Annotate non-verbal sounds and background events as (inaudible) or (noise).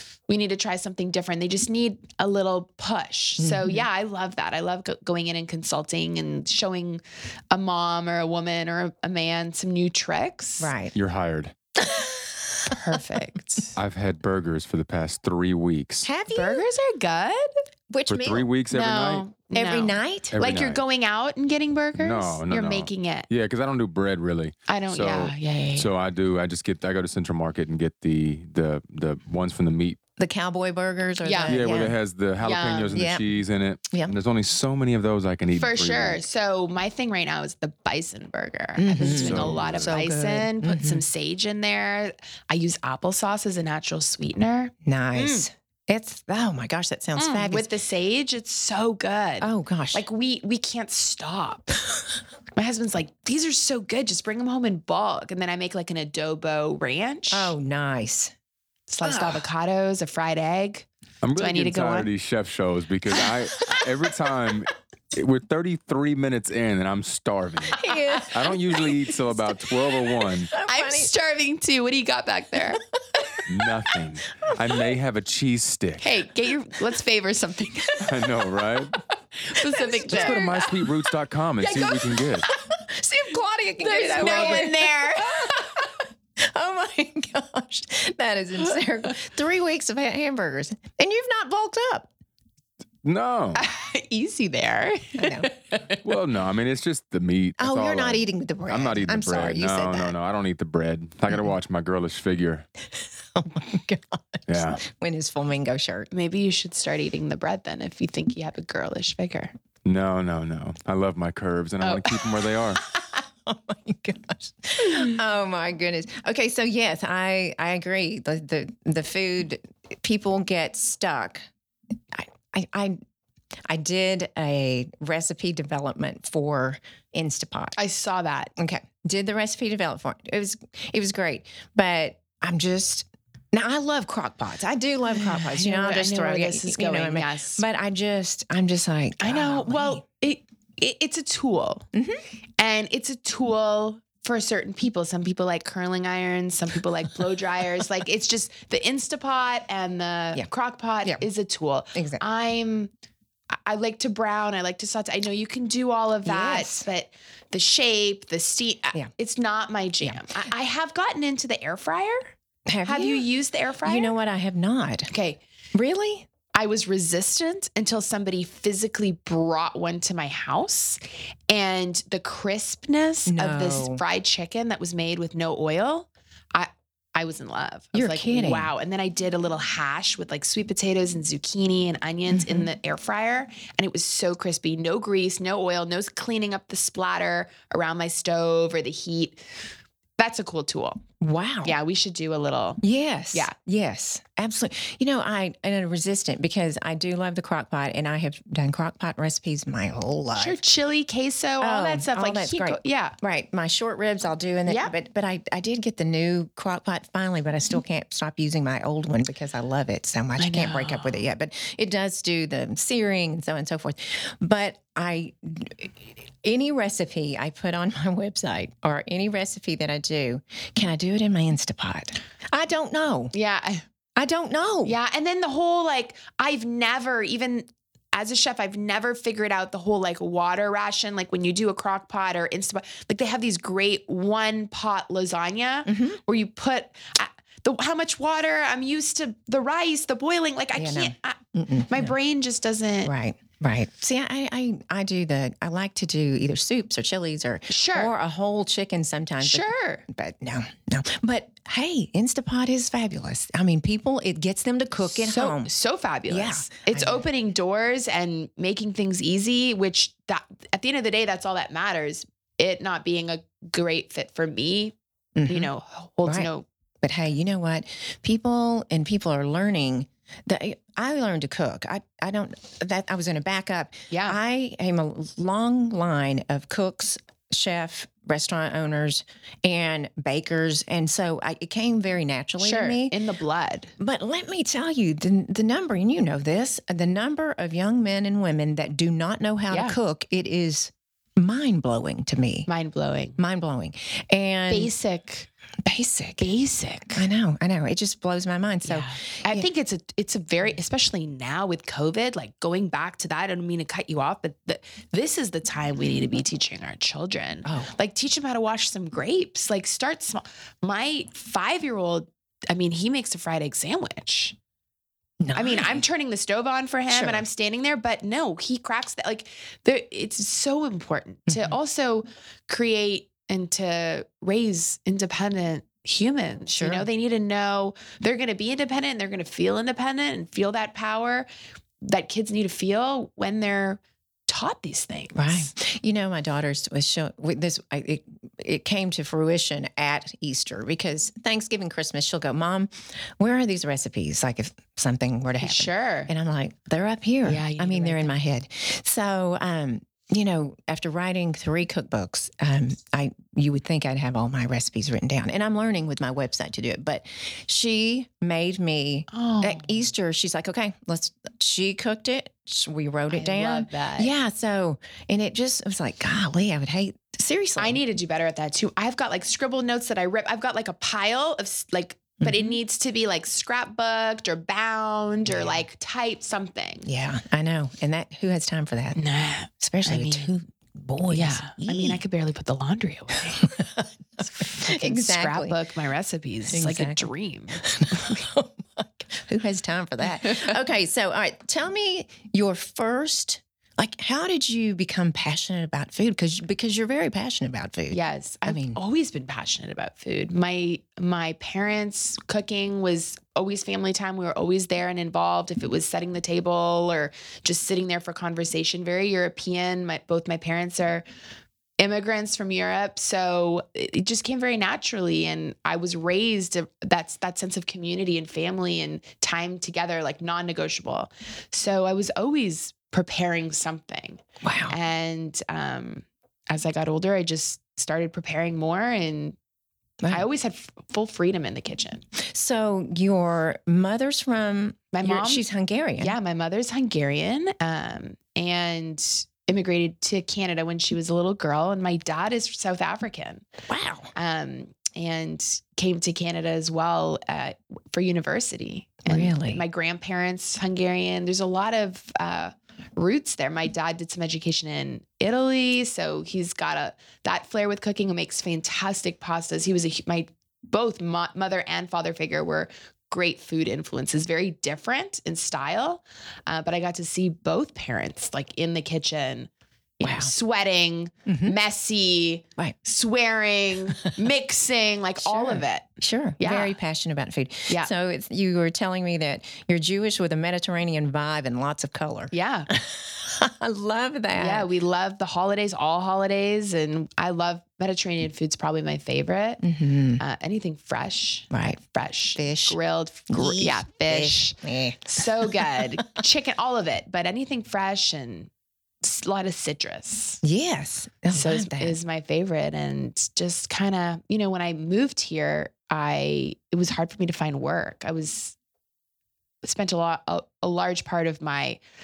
we need to try something different. They just need a little push. So, Mhm. yeah, I love that. I love go- going in and consulting and showing a mom or a woman or a, a man some new tricks. Right. You're hired. (laughs) Perfect. I've had burgers for the past three weeks. Have you? Burgers are good. Which for meal? three weeks every night. Every no. night? Every like you're night. going out and getting burgers? No, no, You're no. making it. Yeah, because I don't do bread really. I don't. So- yeah, yeah, yeah, yeah. So I do. I just get. I go to Central Market and get the the the ones from the meat. The cowboy burgers or Yeah. the, Yeah, where it has the jalapenos Yum. and the Yep. cheese in it. Yep. And there's only so many of those I can eat. in For three sure. weeks. So my thing right now is the bison burger. I've been Mhm. doing a So lot of good. So good. bison. Put Mhm. some sage in there. I use applesauce as a natural sweetener. Nice. It's, oh my gosh, that sounds Mm, fabulous. With the sage, it's so good. oh gosh. Like we we (laughs) can't stop. my husband's like, these are so good. Just bring them home in bulk, and then I make like an adobo ranch. oh, (laughs) nice. sliced ah. avocados, a fried egg. I'm Do really I need to getting go tired (laughs) on? of these chef shows because I every time we're 33 minutes in and I'm starving. (laughs) Yeah. I don't usually eat till about 12 or 1. I'm funny. starving too. What do you got back (laughs) there? Nothing. I may have a cheese (laughs) stick. hey, get your. Let's favor something. I know, right? Pacific Let's go to Gym. mysweetroots.com and see what we can get. See if Claudia can get There's that no one. one there. (laughs) Oh my gosh, that is hysterical. Three weeks of ha- hamburgers, and you've not bulked up. No. (laughs) Easy there. I (laughs) know. Well, no. I mean, it's just the meat. That's Oh, all you're not I- eating the bread. I'm not eating I'm the bread. sorry, no, you said that. no, no. I don't eat the bread. I got to watch my girlish figure. (laughs) Oh my gosh. Yeah. When his flamingo shirt. (laughs) Maybe you should start eating the bread then if you think you have a girlish figure. No, no, no. I love my curves and I Oh. want to keep them where (laughs) they are. Oh my gosh. Oh my goodness. Okay, so yes, I I agree. The the, the food people get stuck. I, I I I did a recipe development for Instapot. I saw that. Okay. Did the recipe develop for it. It was it was great. But I'm just now I love crock pots. I do love crock pots. You know, I'll where- just (sighs) I know throw where it. this is you know going. what I mean? Yes. But I just I'm just like "Oh, I know. golly. Well, it, it it's a tool, Mhm. and it's a tool for certain people. Some people like curling irons. Some people like blow (laughs) dryers. like it's just the Instapot and the Yeah. crock pot Yeah. is a tool. exactly. I'm. I- I like to brown. I like to saute. I know you can do all of that, Yes. but the shape, the steam, Yeah. it's not my jam. I, I have gotten into the air fryer. Have, Have you used the air fryer? You know what? I have not. okay. Really? I was resistant until somebody physically brought one to my house. And the crispness of this No. fried chicken that was made with no oil, I I was in love. I You're was like, kidding. wow. And then I did a little hash with like sweet potatoes and zucchini and onions Mm-hmm. in the air fryer. And it was so crispy. No grease, no oil, no cleaning up the splatter around my stove or the heat. That's a cool tool. Wow. Yeah, we should do a little. Yes. Yeah. Yes. Absolutely. You know, I am resistant because I do love the crock pot and I have done crock pot recipes my whole life. Sure, chili, queso, Oh, all that stuff. all like, that's heat great. yeah. Right. My short ribs I'll do and then Yeah. Mm-hmm. but but I, I did get the new crock pot finally, but I still can't stop using my old one because I love it so much. I I, can't break up with it yet. But it does do the searing and so on and so forth. But I any recipe I put on (laughs) my website or any recipe that I do, can I do it in my Instapot? I don't know. Yeah. I- I don't know. Yeah, and then the whole like I've never even as a chef I've never figured out the whole like water ration like when you do a crock pot or instant like they have these great one pot lasagna Mhm. where you put uh, the how much water I'm used to the rice the boiling like I Yeah, no. can't I, Mm-mm. my (laughs) No. brain just doesn't Right. Right. See, I, I I do the I like to do either soups or chilies or sure or a whole chicken sometimes. but sure but no, no. But hey, Instapot is fabulous. I mean, people, it gets them to cook at so, home. So fabulous. Yeah, it's I know. opening doors and making things easy, which that at the end of the day, that's all that matters. It not being a great fit for me, you Mhm. know, holds Right. no But hey, you know what? People and people are learning. That eh, I learned to cook. I, I don't that I was going to back up. yeah. I am a long line of cooks, chef, restaurant owners, and bakers, and so I, it came very naturally sure. to me. In the blood. But let me tell you the the number, and you know this, the number of young men and women that do not know how Yeah. to cook, it is mind blowing to me. Mind blowing. Mind blowing. And Basic. basic. Basic. I know, I know. It just blows my mind. So So I yeah. think it's a it's a very especially now with COVID, like going back to that. I don't mean to cut you off, but the, this is the time we need to be teaching our children. oh Like teach him how to wash some grapes. Like start small. My five year old, I mean, he makes a fried egg sandwich. I mean, I'm turning the stove on for him Sure. and I'm standing there, but no, he cracks that. Like, there, it's so important Mhm. to also create and to raise independent humans. Sure. You know, they need to know they're going to be independent and they're going to feel independent and feel that power that kids need to feel when they're taught these things. Right. You know, my daughter's was show with this. I, it it came to fruition at Easter because Thanksgiving, Christmas, she'll go, Mom, where are these recipes? Like if something were to happen, Sure. And I'm like, they're up here. Yeah, you I need mean, to they're write in my head. So, um, you know, after writing three cookbooks, um, I you would think I'd have all my recipes written down, and I'm learning with my website to do it. But she made me Oh, at Easter. She's like, okay, let's. She cooked it. sh- we wrote it I down. love that. Yeah. So, and it just, I was like, golly, I would hate, seriously. I need to do better at that too. I've got like scribble notes that I rip. I've got like a pile of s- like, but it Mhm. needs to be like scrapbooked or bound or like typed something. Yeah, I know. And that, who has time for that? Nah. Especially Mm, I mean, with two boys. Yeah. I mean, I Yee. could barely put the laundry (laughs) away. (laughs) Fucking Exactly. Scrapbook my recipes. It's like a Exactly. dream. Oh my God. (laughs) Who has time for that? okay, so all right, tell me your first like how did you become passionate about food because because you're very passionate about food. Yes, I I've mean- always been passionate about food. My my parents' cooking was always family time. We were always there and involved. If it was setting the table or just sitting there for conversation, very European. My, both my parents are immigrants from Europe, so it it just came very naturally. And I was raised of- that's that sense of community and family and time together, like non-negotiable. So I was always preparing something. Uh, Wow. And um, as I got older, I just started preparing more, and Wow. I always had f- full freedom in the kitchen. So your mother's from My your- mom, she's Hungarian. yeah, my mother's Hungarian, um, and immigrated to Canada when she was a little girl, and my dad is South African, Wow. um, and came to Canada as well uh, for university. And Really? my grandparents Hungarian. There's a lot of uh, roots there. My dad did some education in Italy, so he's got a that flair with cooking and makes fantastic pastas. He was a hu- my both mo- mother and father figure were great food influences, very different in style, uh, but I got to see both parents like in the kitchen. you know, Wow. sweating, Mhm. messy, Right. swearing, mixing, like all of it. Sure. Yeah. Very passionate about food. Yeah. So it's, you were telling me that you're Jewish with a Mediterranean vibe and lots of color. Yeah. (laughs) I love that. Yeah, we love the holidays, all holidays, and I love Mediterranean food's probably my favorite. Mhm. Uh, anything fresh, Right. fresh Fish. grilled, gr- Yeesh. yeah, fish, Eh. so good, chicken, all of it, but anything fresh and s- a lot of citrus. Yes. I so love is, that. is my favorite, and just kind of you know when I moved here, I it was hard for me to find work. I was spent a lot a, a large part of my